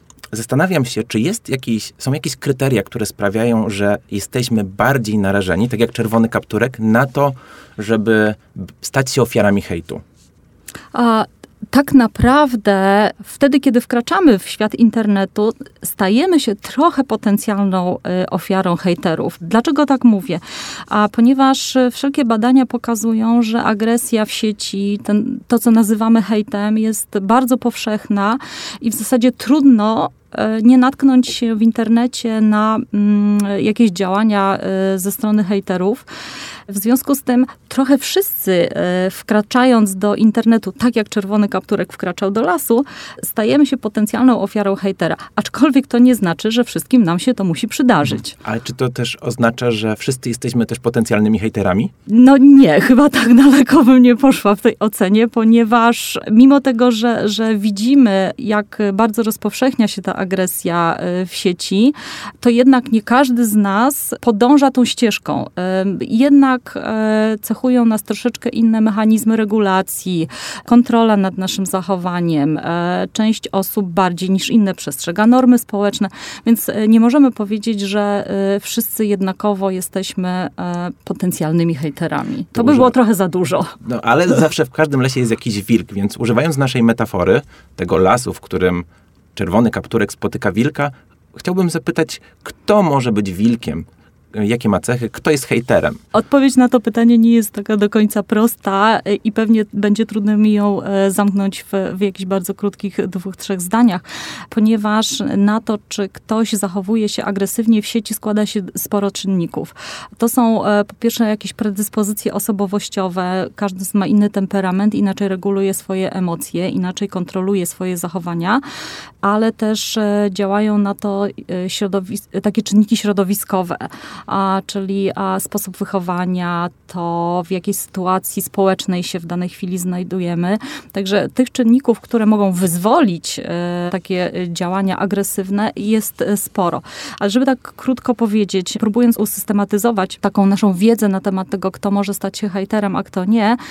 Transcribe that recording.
zastanawiam się, czy jest jakieś, są jakieś kryteria, które sprawiają, że jesteśmy bardziej narażeni, tak jak czerwony kapturek, na to, żeby stać się ofiarami hejtu. Tak naprawdę wtedy, kiedy wkraczamy w świat internetu, stajemy się trochę potencjalną y, ofiarą hejterów. Dlaczego tak mówię? A ponieważ wszelkie badania pokazują, że agresja w sieci, ten, to co nazywamy hejtem, jest bardzo powszechna i w zasadzie trudno y, nie natknąć się w internecie na mm, jakieś działania y, ze strony hejterów. W związku z tym trochę wszyscy e, wkraczając do internetu, tak jak czerwony kapturek wkraczał do lasu, stajemy się potencjalną ofiarą hejtera. Aczkolwiek to nie znaczy, że wszystkim nam się to musi przydarzyć. Mhm. Ale czy to też oznacza, że wszyscy jesteśmy też potencjalnymi hejterami? No nie, chyba tak daleko bym nie poszła w tej ocenie, ponieważ mimo tego, że, że widzimy, jak bardzo rozpowszechnia się ta agresja e, w sieci, to jednak nie każdy z nas podąża tą ścieżką. Jednak jednak e, cechują nas troszeczkę inne mechanizmy regulacji, kontrola nad naszym zachowaniem. E, część osób bardziej niż inne przestrzega normy społeczne, więc e, nie możemy powiedzieć, że wszyscy jednakowo jesteśmy potencjalnymi hejterami. To by było trochę za dużo. No ale zawsze w każdym lesie jest jakiś wilk, więc używając naszej metafory, tego lasu, w którym czerwony kapturek spotyka wilka, chciałbym zapytać, kto może być wilkiem? Jakie ma cechy, kto jest hejterem? Odpowiedź na to pytanie nie jest taka do końca prosta e, i pewnie będzie trudno mi ją e, zamknąć w, w jakichś bardzo krótkich dwóch, trzech zdaniach, ponieważ na to, czy ktoś zachowuje się agresywnie w sieci, składa się sporo czynników. To są e, po pierwsze jakieś predyspozycje osobowościowe, każdy ma inny temperament, inaczej reguluje swoje emocje, inaczej kontroluje swoje zachowania, ale też działają na to takie czynniki środowiskowe czyli sposób wychowania, to w jakiej sytuacji społecznej się w danej chwili znajdujemy. Także tych czynników, które mogą wyzwolić e, takie działania agresywne jest e, sporo. Ale żeby tak krótko powiedzieć, próbując usystematyzować taką naszą wiedzę na temat tego, kto może stać się hejterem, a kto nie,